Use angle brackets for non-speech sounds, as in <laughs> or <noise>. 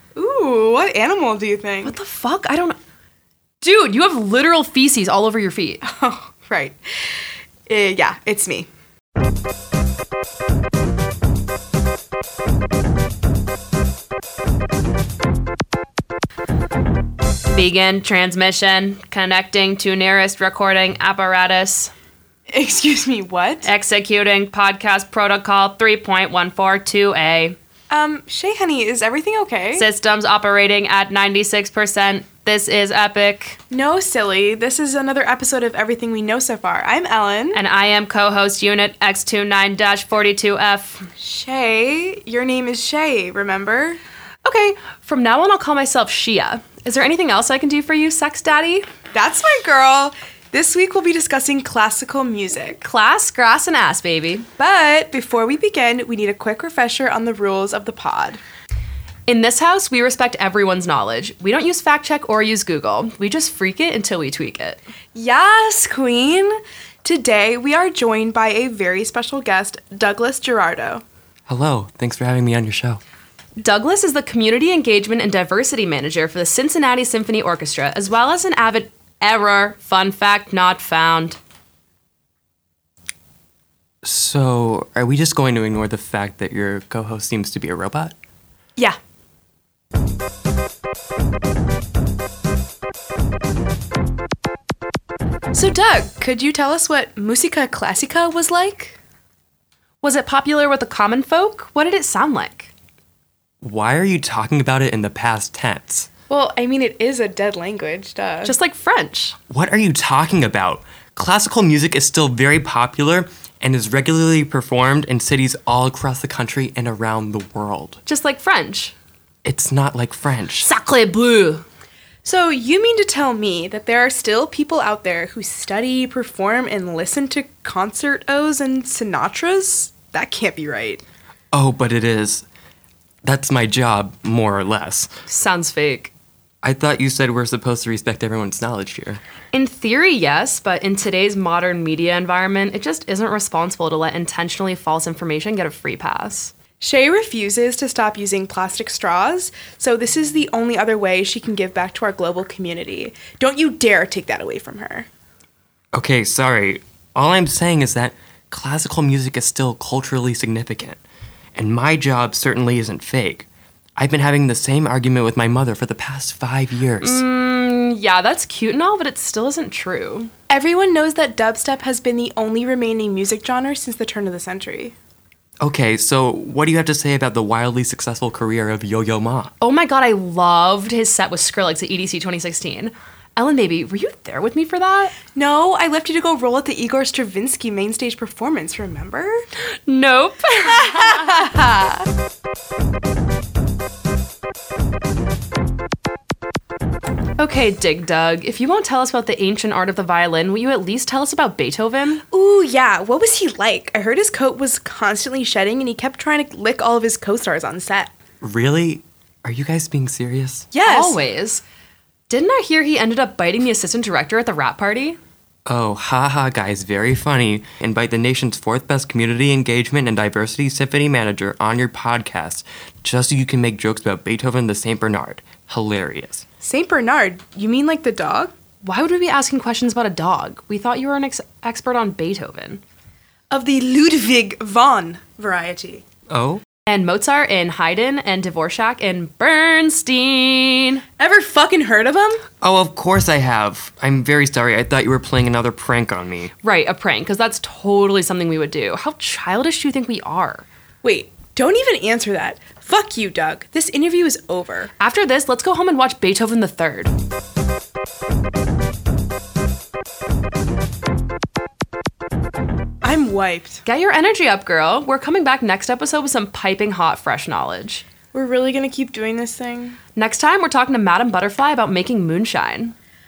Ooh, what animal do you think? What the fuck? I don't Dude, you have literal feces all over your feet. Oh, right. Uh, yeah, it's me. <laughs> Begin transmission, connecting to nearest recording apparatus, Excuse me, what? executing podcast protocol 3.142A. Um, Shay, honey, is everything okay? Systems operating at 96%. This is Epic, no, silly. This is another episode of Everything We Know So Far. I'm Ellen. and I am co host unit X29 42F. Shay, your name is Shay, remember? Okay, from now on, I'll call myself Shia. Is there anything else I can do for you, sex daddy? That's my girl. This week we'll be discussing classical music. Class, grass, and ass, baby. But before we begin, we need a quick refresher on the rules of the pod. In this house, we respect everyone's knowledge. We don't use fact check or use Google. We just freak it until we tweak it. Yes, Queen! Today we are joined by a very special guest, Douglas Gerardo. Hello, thanks for having me on your show. Douglas is the community engagement and diversity manager for the Cincinnati Symphony Orchestra, as well as an avid error, fun fact not found. So, are we just going to ignore the fact that your co host seems to be a robot? Yeah. So, Doug, could you tell us what Musica Classica was like? Was it popular with the common folk? What did it sound like? Why are you talking about it in the past tense? Well, I mean, it is a dead language, duh. Just like French. What are you talking about? Classical music is still very popular and is regularly performed in cities all across the country and around the world. Just like French. It's not like French. Sacre bleu. So, you mean to tell me that there are still people out there who study, perform, and listen to concertos and Sinatras? That can't be right. Oh, but it is. That's my job, more or less. Sounds fake. I thought you said we're supposed to respect everyone's knowledge here. In theory, yes, but in today's modern media environment, it just isn't responsible to let intentionally false information get a free pass. Shay refuses to stop using plastic straws, so this is the only other way she can give back to our global community. Don't you dare take that away from her. Okay, sorry. All I'm saying is that classical music is still culturally significant, and my job certainly isn't fake. I've been having the same argument with my mother for the past five years. Yeah, that's cute and all, but it still isn't true. Everyone knows that dubstep has been the only remaining music genre since the turn of the century. Okay, so what do you have to say about the wildly successful career of Yo Yo Ma? Oh my god, I loved his set with Skrillex at E EDC 2016. Ellen, baby, were you there with me for that? No, I left you to go roll at the Igor Stravinsky main stage performance, remember? <laughs> Nope. okay, Dig Dug, if you won't tell us about the ancient art of the violin, will you at least tell us about Beethoven? Ooh, yeah, what was he like? I heard his coat was constantly shedding and he kept trying to lick all of his co stars on set. Really? Are you guys being serious? Yes. Always. Didn't I hear he ended up biting the assistant director at the rap party? Oh, haha, guys, very funny. Invite the nation's fourth best community engagement and diversity symphony manager on your podcast just so you can make jokes about Beethoven the St. Bernard. Hilarious. St. Bernard, you mean like the dog? Why would we be asking questions about a dog? We thought you were an ex- expert on Beethoven. Of the Ludwig von variety. Oh? And Mozart in Haydn and Dvorak in Bernstein. Ever fucking heard of him? Oh, of course I have. I'm very sorry. I thought you were playing another prank on me. Right, a prank, because that's totally something we would do. How childish do you think we are? Wait, don't even answer that. Fuck you, Doug. This interview is over. After this, let's go home and watch Beethoven III. I'm wiped. Get your energy up, girl. We're coming back next episode with some piping hot fresh knowledge. We're really gonna keep doing this thing? Next time, we're talking to Madame Butterfly about making moonshine.